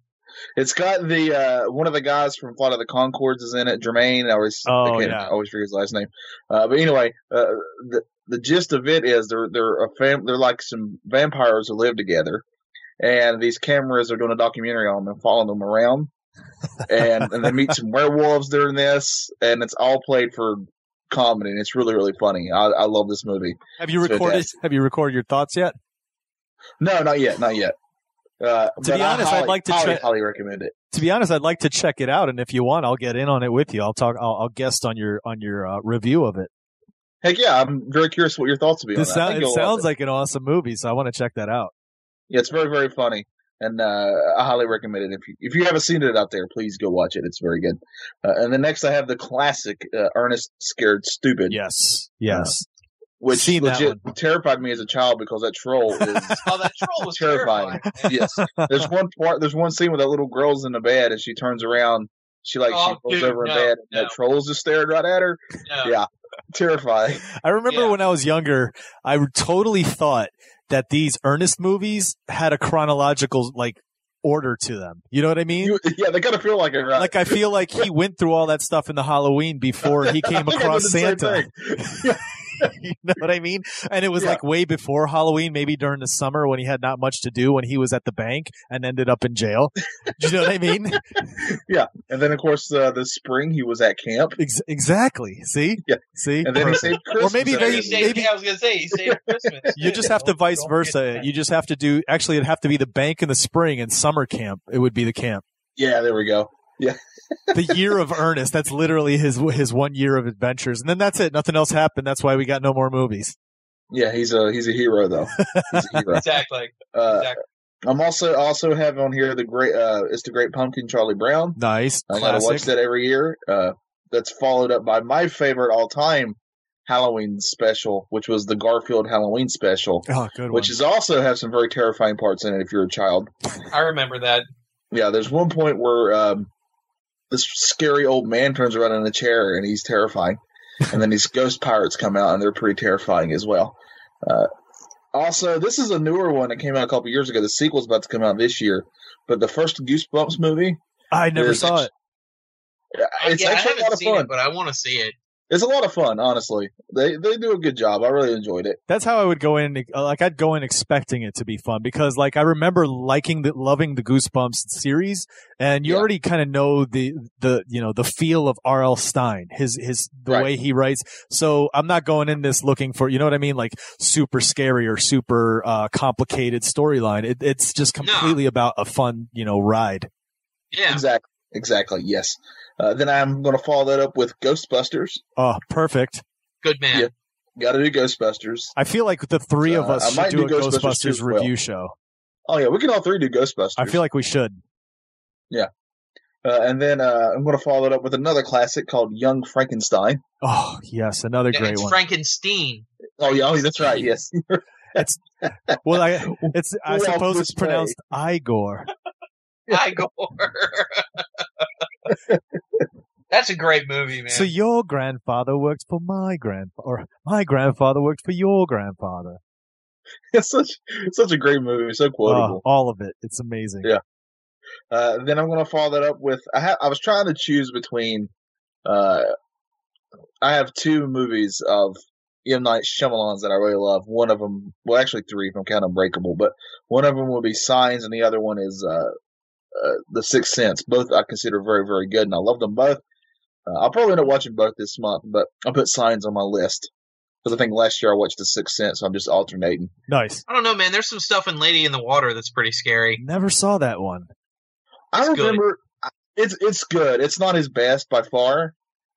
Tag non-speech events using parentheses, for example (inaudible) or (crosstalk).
It's got the uh, one of the guys from Flight of the Concords is in it. Jermaine, I always Oh, I can't- yeah. I always forget his last name. Uh, but anyway, uh, the the gist of it is they're they're a fam they're like some vampires who live together, and these cameras are doing a documentary on them and following them around, and and they meet some werewolves during this, and it's all played for comedy. and It's really really funny. I, I love this movie. Have you It's recorded? fantastic. Have you recorded your thoughts yet? No, not yet, not yet. Uh, To be but I honest, I'd highly- like to highly, try- highly recommend it. To be honest, I'd like to check it out, and if you want, I'll get in on it with you. I'll talk. I'll, I'll guest on your on your uh, review of it. Heck yeah, I'm very curious what your thoughts will be This on that. I sound, think it you'll love sounds like an awesome movie, so I want to check that out. Yeah, it's very very funny, and uh, I highly recommend it. If you if you haven't seen it out there, please go watch it. It's very good. Uh, and then next, I have the classic uh, Ernest Scared Stupid, Yes, yes. which seen that legit terrified me as a child because that troll (laughs) is. Oh, that troll was Terrifying. terrifying. yes, there's one part. There's one scene where that little girl's in the bed and she turns around. She like Oh, she rolls dude, over in no, bed and no. that troll's just staring right at her. No. Yeah. Terrifying. (laughs) I remember Yeah. when I was younger, I totally thought that these Ernest movies had a chronological like order to them. You know what I mean? You, yeah, they kind of feel like it, right? Like I feel like he went through all that stuff in the Halloween before he (laughs) I came think I across did the same Santa. (laughs) you know what I mean? And it was Yeah. like way before Halloween, maybe during the summer when he had not much to do when he was at the bank and ended up (laughs) in jail. Do you know what I mean? And then of course uh, the spring he was at camp, Ex- exactly. See? Yeah. See? and then he saved Christmas. maybe at they- the He end. saved, maybe- yeah, I was gonna say he saved Christmas. (laughs) You just (laughs) have to vice versa. it. You just have to do. Actually, it'd have to be the bank in the spring and summer camp. It would be the camp, Yeah, there we go. the (laughs) year of Ernest. That's literally his his one year of adventures, and then that's it. Nothing else happened. That's why we got no more movies. Yeah, he's a he's a hero though. He's a (laughs) hero. (laughs) exactly. Uh, Exactly. I'm also also have on here the great uh it's the great pumpkin Charlie Brown. Nice I gotta watch classic. that every year. Uh, that's followed up by my favorite all time Halloween special, which was the Garfield Halloween special, Oh, good which one. is also have some very terrifying parts in it if you're a child. I remember that. Yeah, there's one point where um, this scary old man turns around in a chair and he's terrifying. And (laughs) then these ghost pirates come out and they're pretty terrifying as well. Uh, also, this is a newer one that came out a couple years ago. The sequel's about to come out this year. But the first Goosebumps movie, I never is- saw it. uh, it's yeah, I actually a lot haven't of seen fun. it, but I want to see it. It's a lot of fun, honestly. They they do a good job. I really enjoyed it. That's how I would go in. uh, Like I'd go in expecting it to be fun because, like, I remember liking the loving the Goosebumps series, and you Yeah. already kind of know the the you know the feel of R.L. Stein, his his the Right. way he writes. So I'm not going in this looking for you know what I mean, like super scary or super uh, complicated storyline. It, it's just No. completely about a fun you know ride. Yeah. Exactly. Exactly. Yes. Uh, then I'm going to follow that up with Ghostbusters. Oh, perfect! Good man. Yeah. Got to do Ghostbusters. I feel like the three of Uh, I us should might do a do Ghostbusters too Ghostbusters as well. review show. Oh yeah, we can all three do Ghostbusters. I feel like we should. Uh, and then uh, I'm going to follow it up with another classic called Young Frankenstein. Oh yes, another Yeah, great it's one. Frankenstein. Oh yeah, oh, that's right. Yes, Well, I it's I Well, suppose this it's pronounced Igor. Igor. (laughs) That's a great movie, man. So your grandfather worked for my grandfather, or my grandfather worked for your grandfather. (laughs) Ah, it's such such a great movie, so Oh, quotable. all of it. It's amazing. Yeah. Uh, then I'm going to follow that up with I ha- I was trying to choose between. Uh, I have two movies of M Night Shyamalan's that I really love. One of them, well, actually three if I'm counting Breakable, but one of them will be Signs, and the other one is uh, uh, The Sixth Sense. Both I consider very very good, and I love them both. Uh, I'll probably end up watching both this month, but I'll put Signs on my list because I think last year I watched The Sixth Sense, so I'm just alternating. Nice. I don't know, man. There's some stuff in Lady in the Water that's pretty scary. Never saw that one. I It's good. remember it's it's good. It's not his best by far.